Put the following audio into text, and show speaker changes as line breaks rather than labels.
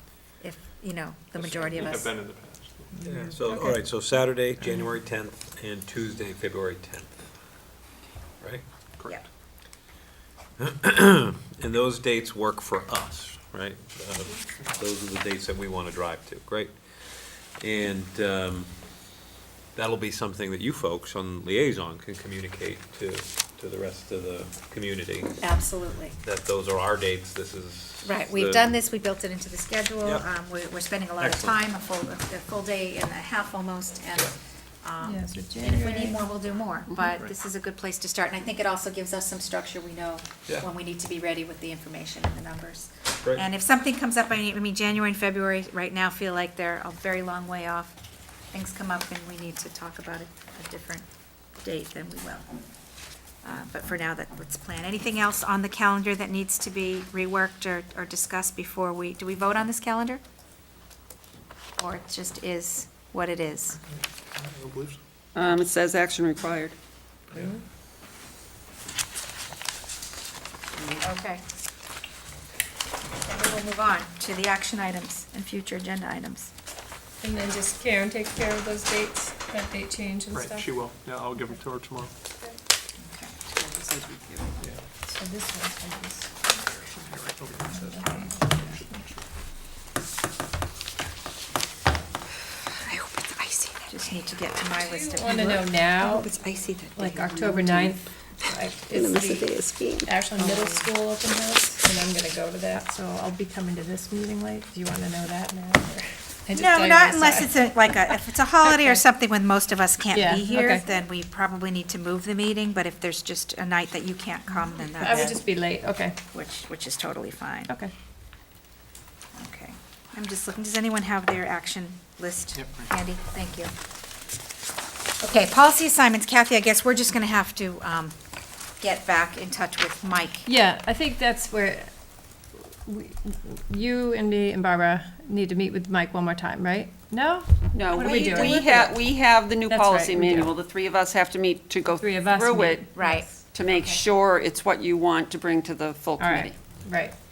if, you know, the majority of
Have
us.
been in the past.
Yeah, so, all right, so Saturday, January 10th, and Tuesday, February 10th, right?
Correct.
And those dates work for us, right? Uh, Those are the dates that we want to drive to, great. And um, that'll be something that you folks on liaison can communicate to, to the rest of the community,
Absolutely.
that those are our dates, this is.
Right, we've
the-
done this, we built it into the schedule,
Yeah.
um, we're, we're spending a lot of
Excellent.
time, a full, a full day and a half almost, and, um,
Yeah, so
and if we
January.
need more, we'll do more,
Mm-hmm.
but this is a good place to start, and I think it also gives us some structure, we know
Yeah.
when we need to be ready with the information and the numbers.
Great.
And if something comes up, I mean, I mean, January and February right now feel like they're a very long way off, things come up and we need to talk about it a different date, then we will. Uh, But for now, that, let's plan. Anything else on the calendar that needs to be reworked or, or discussed before we, do we vote on this calendar? Or it just is what it is?
Um, it says action required.
Okay. And we'll move on to the action items and future agenda items.
And then just Karen takes care of those dates, that date change and
Right,
stuff?
she will, yeah, I'll give them to her tomorrow.
So this one, I just-
I hope it's icy. Just need to get to my
Do you
list of.
want to know now,
It's icy that
like October 9th? like,
In the
is
middle of the day of skiing.
Ashland
Oh.
Middle School open house, and I'm gonna go to that, so I'll be coming to this meeting late. Do you wanna know that now? or- I just tell
No,
you
not
on the
unless
side.
it's a, like, a if it's a holiday or
Okay.
something when most of us can't
Yeah,
be here,
okay.
then we probably need to move the meeting, but if there's just a night that you can't come, then
I would
that's,
just be late, okay,
which, which is totally fine.
okay.
Okay, I'm just looking, does anyone have their action list? Andy, thank you. Okay, policy assignments, Kathy, I guess we're just gonna have to, um, get back in touch with Mike.
Yeah, I think that's where we, you and me and Barbara need to meet with Mike one more time, right? No?
No,
What are
we,
doing?
we have, we have the new
That's right,
policy
we do.
manual. The three of us have to meet to go
Three of us
through
meet.
it
Right,
to make sure it's what you want to bring to the full
All right,
committee.
right.